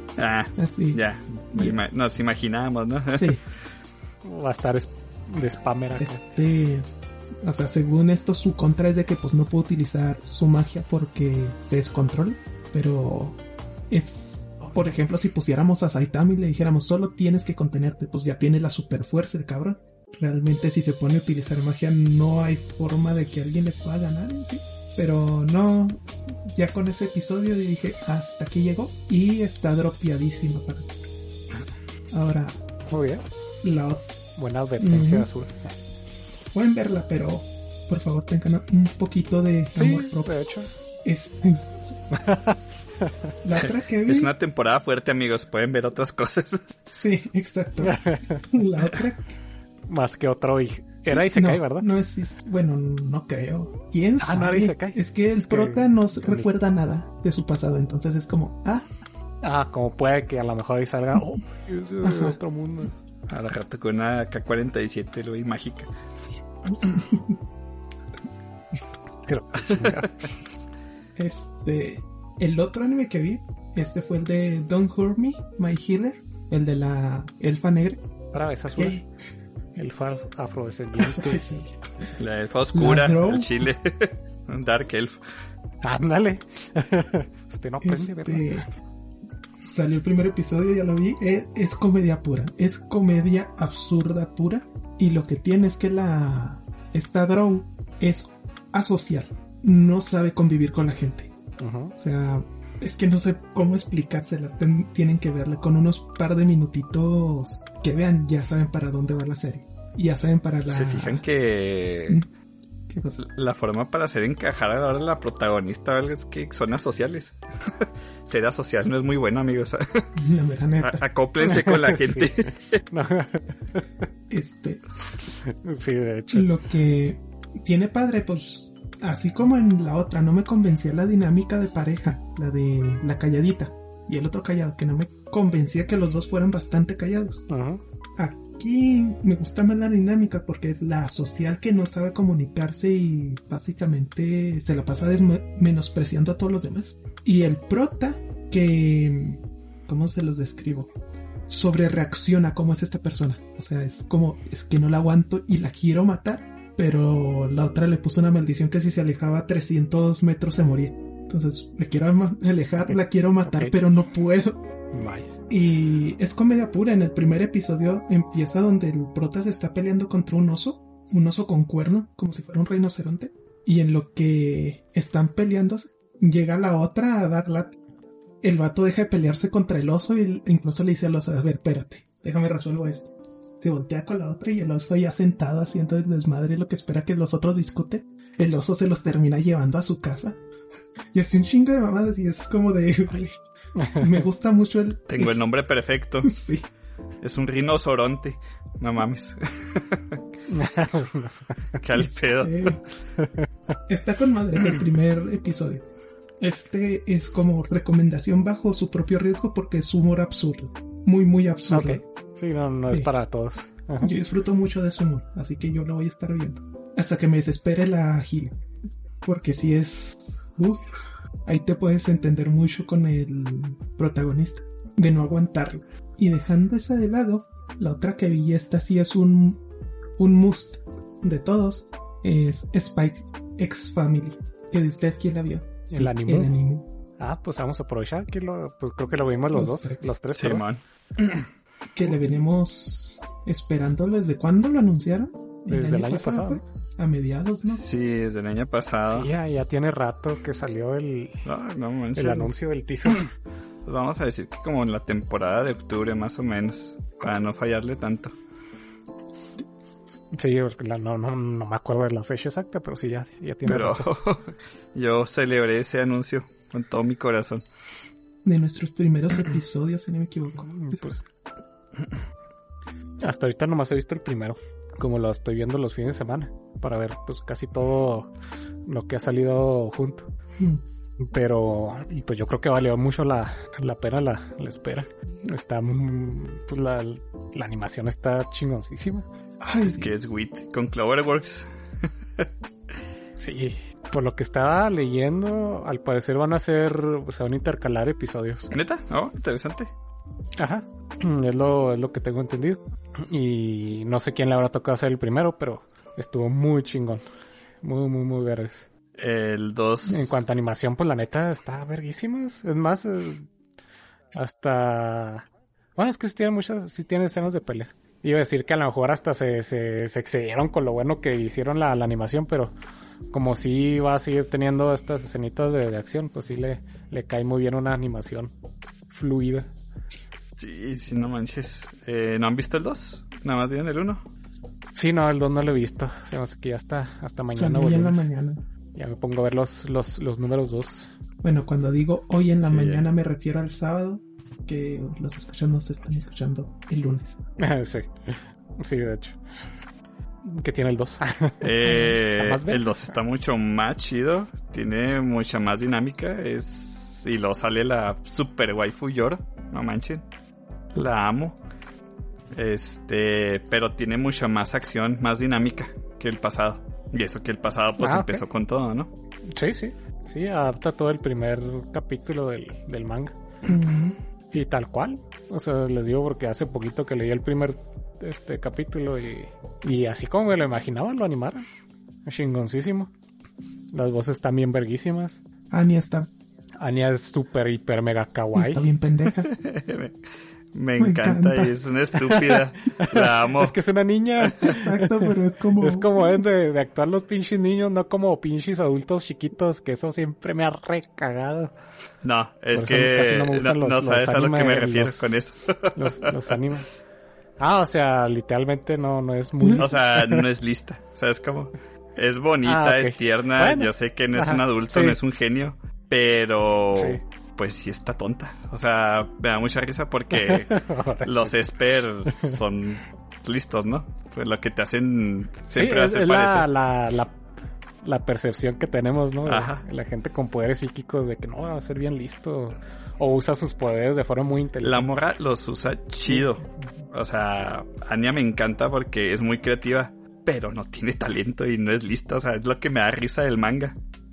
Ah, Así. ya. Nos imaginamos, ¿no? Sí. Va a estar es- de spammer acá. Este, o sea, según esto, su contra es de que pues no puede utilizar su magia porque se descontrola. Pero es, por ejemplo, si pusiéramos a Saitama y le dijéramos solo tienes que contenerte, pues ya tiene la super fuerza el cabrón. Realmente si se pone a utilizar magia no hay forma de que alguien le pueda ganar en sí. Pero no, ya con ese episodio dije hasta aquí llegó y está dropeadísimo para mí. Ahora, Muy bien. La otra Buena advertencia azul. pueden verla, pero por favor tengan un poquito de amor Sí, propio. de hecho. Es- La otra que vi. Es una temporada fuerte, amigos. Pueden ver otras cosas. Sí, exacto. La otra. Más que otro. y- Era sí, Isekai, no, ¿verdad? No es, es- Bueno, no creo. ¿Quién Ah, no era Isekai. Es que el Es que- prota no recuerda nada de su pasado. Entonces es como, ah, Ah, como puede que a lo mejor ahí salga. Oh, es de otro mundo. A la rato con una K-47, lo vi mágica. Pero, este. El otro anime que vi, este fue el de Don't Hurt Me, My Healer. El de la elfa negra. Para esa azul. Que- El far afrodescendiente. Sí. La elfa oscura, el chile. Un Dark Elf. Ándale. Usted no aprende, Este, ¿verdad? Salió el primer episodio, ya lo vi. Es, es comedia pura. Es comedia absurda pura. Y lo que tiene es que la. Esta Drow es asocial. No sabe convivir con la gente. O sea, es que no sé cómo explicárselas. Ten- tienen que verla con unos par de minutitos que vean, ya saben para dónde va la serie. Ya saben para la. Se fijan que. la forma para hacer encajar a la hora de la protagonista es que son asociales. Ser asocial no es muy bueno, amigos. La mera neta. A- Acóplense con la Sí. gente. No. Este. sí, de hecho. Lo que tiene padre, pues, así como en la otra, no me convencía la dinámica de pareja, la de la calladita y el otro callado, que no me convencía que los dos fueran bastante callados. Ujú. Aquí me gusta más la dinámica porque es la social que no sabe comunicarse y básicamente se la pasa menospreciando a todos los demás. Y el prota que... ¿Cómo se los describo? Sobre reacciona cómo es esta persona. O sea, es como, es que no la aguanto y la quiero matar, pero la otra le puso una maldición que si se alejaba 300 metros se moría. Entonces, me quiero alejar, la quiero matar, Ok. pero no puedo. Vaya. Y es comedia pura. En el primer episodio empieza donde el prota se está peleando contra un oso, un oso con cuerno, como si fuera un rinoceronte. Y en lo que están peleándose, llega la otra a darla. El vato deja de pelearse contra el oso y incluso le dice al oso, a ver, espérate, déjame resuelvo esto. Se voltea con la otra y el oso ya sentado haciendo desmadre lo que espera que los otros discuten. El oso se los termina llevando a su casa. Y así un chingo de mamadas y es como de... Me gusta mucho el... Tengo el nombre perfecto. Sí. Es un rinoceronte. No mames. Qué al pedo. Está con madre es el primer episodio. Este es como recomendación bajo su propio riesgo porque es humor absurdo. Muy, muy absurdo. Sí, no, no es para todos. Ajá. Yo disfruto mucho de su humor, así que yo lo voy a estar viendo. Hasta que me desespere la gira. Porque si es... Uf, ahí te puedes entender mucho con el protagonista. De no aguantarlo. Y dejando esa de lado, la otra que vi esta sí es un un must de todos es Spike X Family. ¿Que de ustedes quién la vio? ¿El anime? El anime. Ah, pues vamos a aprovechar que lo, pues creo que lo vimos los, Los dos, tres. los tres. perdón. Simón. Que le venimos esperando desde cuándo lo anunciaron. Desde el año pasado? A mediados, ¿no? Sí, desde el año pasado. Sí, ya, ya tiene rato que salió el, No, no manches. el anuncio del teaser. Pues vamos a decir que como en la temporada de octubre más o menos, para no fallarle tanto. Sí, no, no, no me acuerdo de la fecha exacta, pero sí, ya, ya tiene Pero rato. yo celebré ese anuncio con todo mi corazón. De nuestros primeros episodios, si no me equivoco. Pues, hasta ahorita nomás he visto el primero, como lo estoy viendo los fines de semana, para ver pues casi todo lo que ha salido junto. Mm. Pero, y pues yo creo que valió mucho la, la pena la, la espera. Está, pues la, la animación está chingoncísima. Ay, Es que es WIT con Cloverworks. Sí, por lo que estaba leyendo, al parecer van a ser, o sea, van a intercalar episodios. ¿Neta? Oh, interesante. Ajá, es lo, es lo que tengo entendido. Y no sé quién le habrá tocado hacer el primero, pero estuvo muy chingón. Muy, muy, muy vergas. El 2. En cuanto a animación, pues la neta está verguísimas. Es más, eh, hasta... Bueno, es que sí tiene muchas, sí tiene escenas de pelea. Iba a decir que a lo mejor hasta se, se, se excedieron con lo bueno que hicieron la, la animación, pero como sí va a seguir teniendo estas escenitas de, de acción, pues sí le, le cae muy bien una animación fluida. Sí, sí, no manches. Eh, ¿No han visto el 2? Nada más bien el 1. Sí, no, el 2 no lo he visto. Se me hace que ya está hasta mañana. hoy en la mañana. Ya me pongo a ver los, los, los números 2. Bueno, cuando digo hoy en la Sí. mañana me refiero al sábado, que los escuchan nos están escuchando el lunes. sí. Sí, de hecho. ¿Qué tiene el 2? Eh, el 2 está mucho más chido. Tiene mucha más dinámica. Es. Y luego sale la super waifu Yor. No manchen. La amo. Este. Pero tiene mucha más acción, más dinámica que el pasado. Y eso que el pasado pues Ah, empezó con todo, ¿no? Sí, sí. Sí, adapta todo el primer capítulo del, del manga. Y tal cual. O sea, les digo porque hace poquito que leí el primer este capítulo y, y así como me lo imaginaba, lo animaron. Chingoncísimo. Las voces están bien verguísimas. Anya está, Anya es súper, hiper, mega kawaii. está bien pendeja. me, encanta, encanta. y es una estúpida. La amo. Es que es una niña. Exacto, pero es como... Es como de, de actuar los pinches niños, no como pinches adultos chiquitos, que eso siempre me ha recagado. No, es casi que no me no, gustan los- no los sabes a lo que me refiero los- con eso. Los, los animes. Ah, o sea, literalmente no, no es muy... O sea, no es lista. ¿Sabes cómo? Es bonita, Ah, es tierna. Bueno. Yo sé que no es Ajá, un adulto, sí. no es un genio. Pero, Sí. Pues sí está tonta. O sea, me da mucha risa porque sí. los Esper son listos, ¿no? Pues lo que te hacen Sí, siempre es, hace es la, la, la, la percepción que tenemos, ¿no? De. La gente con poderes psíquicos de que no va a ser bien listo. O usa sus poderes de forma muy La inteligente. morra los usa chido. O sea, Anya me encanta porque es muy creativa, pero no tiene talento y no es lista. O sea, es lo que me da risa del manga.